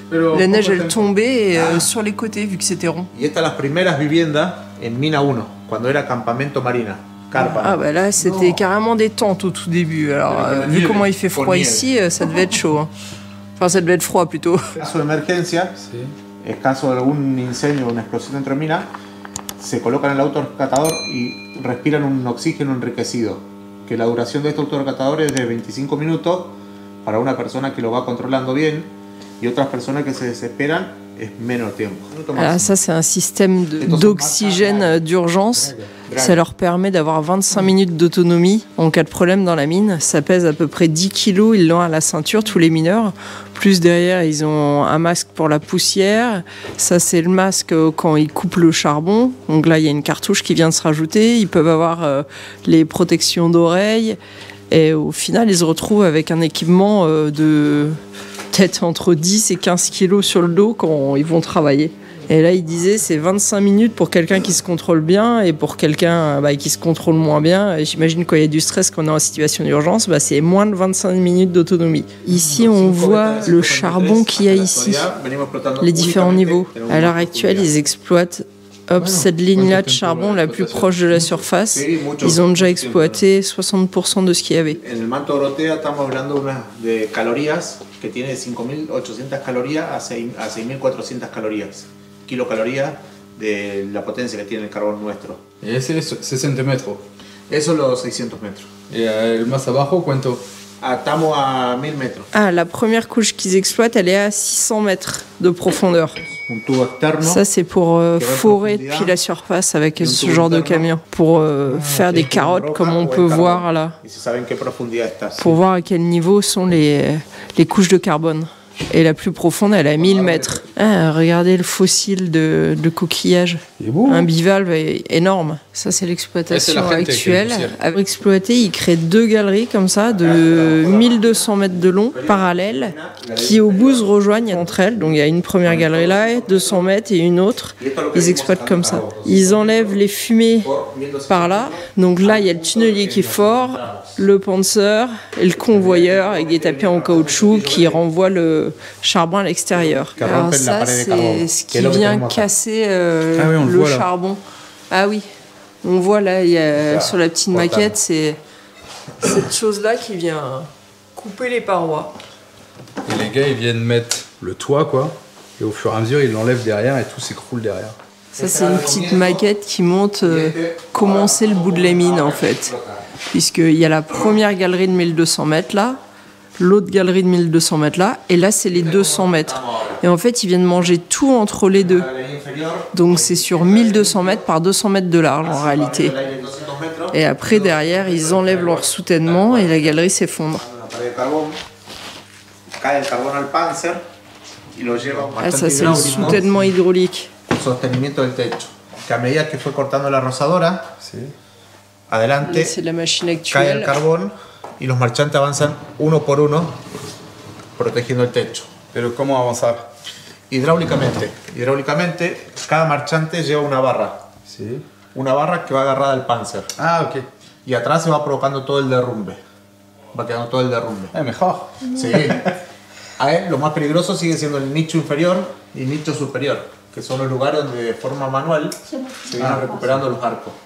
la neige elle tombait euh, sur les côtés vu que c'était rond. Y estas las primeras viviendas en Mina 1, cuando era campamento marina. Carpa. Ah bah là c'était carrément des tentes au tout début. Alors euh, vu comment il fait froid ici, euh, ça devait être chaud. hein. Enfin ça devait être froid plutôt. caso de emergencia, en caso de algún incendio o una explosión dentro de mina, se colocan en el y respiran un oxígeno enriquecido. Que la duración de este autorrescatador es de 25 minutos para una persona que lo va controlando bien y otras personas que se desesperan es menos tiempo. Máximo. ça c'est un système d'oxygène euh, d'urgence. Ça leur permet d'avoir 25 minutes d'autonomie en cas de problème dans la mine. Ça pèse à peu près 10 kilos, ils l'ont à la ceinture, tous les mineurs. Plus derrière, ils ont un masque pour la poussière. Ça, c'est le masque euh, quand ils coupent le charbon. Donc là, il y a une cartouche qui vient de se rajouter. Ils peuvent avoir euh, les protections d'oreilles. Et au final, ils se retrouvent avec un équipement euh, de peut-être entre 10 et 15 kilos sur le dos quand ils vont travailler. Et là, il disait c'est 25 minutes pour quelqu'un qui se contrôle bien et pour quelqu'un bah, qui se contrôle moins bien. J'imagine quand il y a du stress, qu'on est en situation d'urgence, bah, c'est moins de 25 minutes d'autonomie. Ici, on voit le charbon qu'il y a ici, les différents niveaux. À l'heure actuelle, ils exploitent hop, cette ligne-là de charbon la plus proche de la surface. Ils ont déjà exploité 60% de ce qu'il y avait. En el manto Dorotea estamos hablando una- de calorías que tiene 5.800 calorías a 6 a 6.400 calorías, kilocalorías de la potencia que tiene el carbón nuestro. Ese es 60 metros. Eso es los 600 metros. Y el más abajo, ¿cuánto? Ah, Estamos a 1000 metros. Ah, la première couche qu'ils exploitent, elle est à 600 mètres de profondeur. Un tubo externo. Ça, c'est pour euh, forer depuis la surface avec ce genre de interno. camion. Pour euh, faire des carottes, comme on peut voir là. Pour voir à quel niveau sont les, les couches de carbone. Et la plus profonde, elle est à 1000 mètres. Ah, regardez le fossile de, de coquillage. Beau. Un bivalve est énorme. Ça, c'est l'exploitation actuelle. Avec exploité, il crée deux galeries comme ça, de 1200 mètres de long, parallèles, qui au bout se rejoignent entre elles. Donc il y a une première galerie là, 200 mètres et une autre. Ils exploitent comme ça. Ils enlèvent les fumées par là. Donc là, il y a le tunnelier qui est fort, le panzer et le convoyeur avec des tapis en caoutchouc qui renvoient le charbon à l'extérieur. Alors ça, c'est ce qui vient casser euh, Ah oui, on le charbon. Ah oui, on voit là, il y a, sur la petite portable. maquette, c'est cette chose-là qui vient couper les parois. Et les gars, ils viennent mettre le toit, quoi. Et au fur et à mesure, ils l'enlèvent derrière et tout s'écroule derrière. Ça, c'est une petite maquette qui montre euh, comment c'est le bout de la mine, en fait. Puisqu'il y a la première galerie de 1200 mètres là, l'autre galerie de 1200 mètres là, et là, c'est les 200 mètres. Et en fait, ils viennent manger tout entre les deux. Donc, c'est sur 1200 mètres par 200 mètres de large, en réalité. Et après, derrière, ils enlèvent leur soutènement et la galerie s'effondre. Ah, ça, c'est le soutènement hydraulique. sostenimiento del techo. Que a medida que fue cortando la rosadora, adelante Là, c'est la machine actuelle. Y los marchantes avanzan uno por uno protegiendo el techo. Pero ¿cómo avanzar Hidráulicamente, hidráulicamente, cada marchante lleva una barra, Sí. una barra que va agarrada al panzer Ah, ok. y atrás se va provocando todo el derrumbe. Va quedando todo el derrumbe. Eh, mejor. Sí. A él, lo más peligroso sigue siendo el nicho inferior y nicho superior, que son los lugares donde de forma manual se vienen recuperando los arcos.